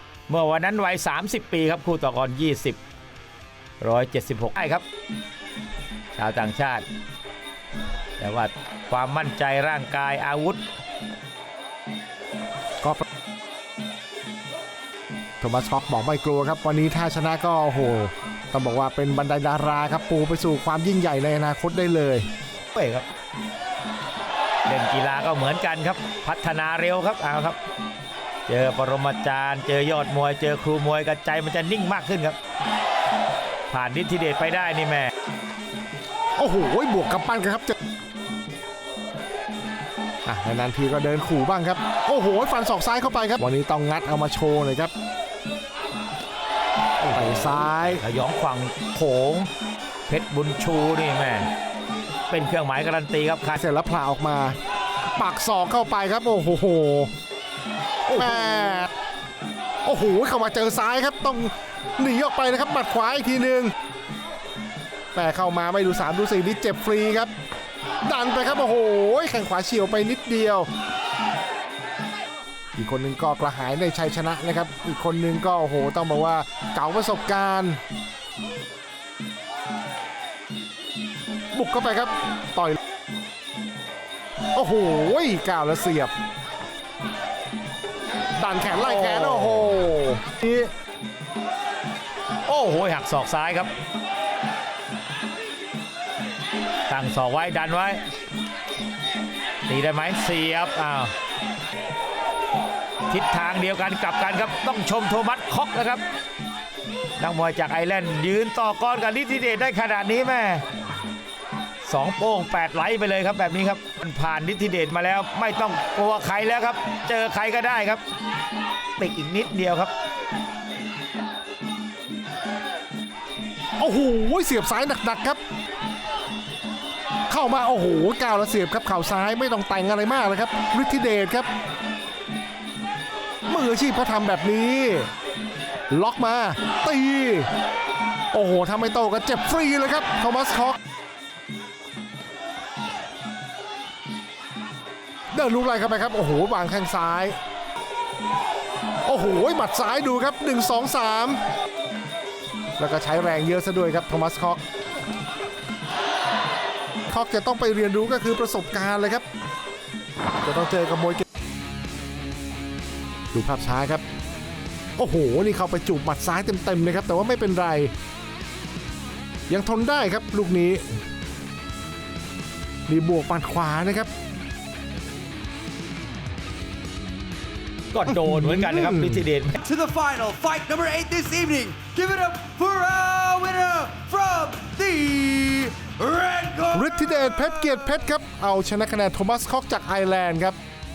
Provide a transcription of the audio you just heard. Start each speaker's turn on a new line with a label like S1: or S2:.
S1: เมื่อวันนั้นวัย 30 ปีครับคู่ต่อกร 20 176 ได้ครับ ชาวต่างชาติ แต่ว่าความมั่นใจร่างกายอาวุธ
S2: ก็โทมัสฮอกบอกไม่กลัวครับ วันนี้ถ้าชนะก็โอ้โหต้องบอกว่าเป็นบรรดาดาราครับปูไปสู่ความยิ่งใหญ่ในอนาคตได้เลย
S1: เว้ยครับ เล่นกีฬาก็เหมือนกันครับ พัฒนาเร็วครับเอาครับ เจอปรมาจารย์ เจอยอดมวย เจอครูมวยกระใจมันจะนิ่งมากขึ้นครับ ผ่านนิธิเดชไปได้นี่แม่
S2: โอ้โหบวกกับปั้นกันครับเจออะนานๆทีก็เดินขู่บ้างครับ โอ้โหฟันศอกซ้ายเข้าไปครับ วันนี้ต้องงัดเอามาโชว์หน่อยครับไปซ้าย
S1: ขยองขวังโขงเพชรบุญชูนี่แม่ เป็นเครื่องหมายการันตีครับใคร
S2: เสร็จแล้วผลาออกมา ปักศอกเข้าไปครับ โอ้โหแม่โอ้โหเข้ามาเจอซ้ายครับต้องหนีออกไปนะครับหมัดขวาอีกทีหนึ่งแม่เข้ามาไม่ดูสามดูสี่นี่เจ็บฟรีครับ ดันไปครับโอ้โหแข้งขวาเฉียวไปนิดเดียว อีกคนหนึ่งก็กระหายในชัยชนะนะครับ อีกคนหนึ่งก็โอ้โหต้องบอกว่าเก่าประสบการณ์ บุกเข้าไปครับ ต่อย โอ้โหก้าวแล้วเสียบดันแขนไล่แขน โอ้โหนี่
S1: โอ้โหหักศอกซ้ายครับ ตั้งศอกไว้ดันไว้ ตีได้ไหมเสียบ อ้าวทิศทางเดียวกันกลับกันครับ ต้องชมโทมัสคอกนะครับนักมวยจากไอร์แลนด์ยืนต่อกรกับลิทธิเดชได้ขนาดนี้แม่ สองโป้งแปดไหลไปเลยครับแบบนี้ครับมันผ่านลิทธิเดชมาแล้วไม่ต้องกลัวใครแล้วครับ เจอใครก็ได้ครับ ติดอีกนิดเดียวครับ
S2: โอ้โหเสียบซ้ายหนักๆครับ เข้ามาโอ้โหก้าวแล้วเสียบครับเข่าซ้ายไม่ต้องแต่งอะไรมากเลยครับฤทธิเดชครับมืออาชีพเขาทำแบบนี้ ล็อกมาตี โอ้โหทำไม่โตก็เจ็บฟรีเลยครับโทมัสคอก เดินลูกไล่เข้าไปครับ โอ้โหวางแข้งซ้าย โอ้โหหมัดซ้ายดูครับ 1 2 3 แล้วก็ใช้แรงเยอะซะด้วยครับโทมัสคอกคอกจะต้องไปเรียนรู้ก็คือประสบการณ์เลยครับ จะต้องเจอกับมวยเก่งดูภาพช้าครับ โอ้โห นี่เขาไปจูบหมัดซ้ายเต็มๆเลยครับ แต่ว่าไม่เป็นไร ยังทนได้ครับลูกนี้มีบวกปัดขวานะครับ
S1: ก็โดนเหมือนกันนะครับลิทธิเดช
S3: to the final fight number eight this evening. Give it up for our winner from the red
S2: ฤ
S3: corner.
S2: ทธิเดชเพชรเกียรติเพชรครับ เอาชนะคะแนนโทมัสคอกจากไอร์แลนด์ครับ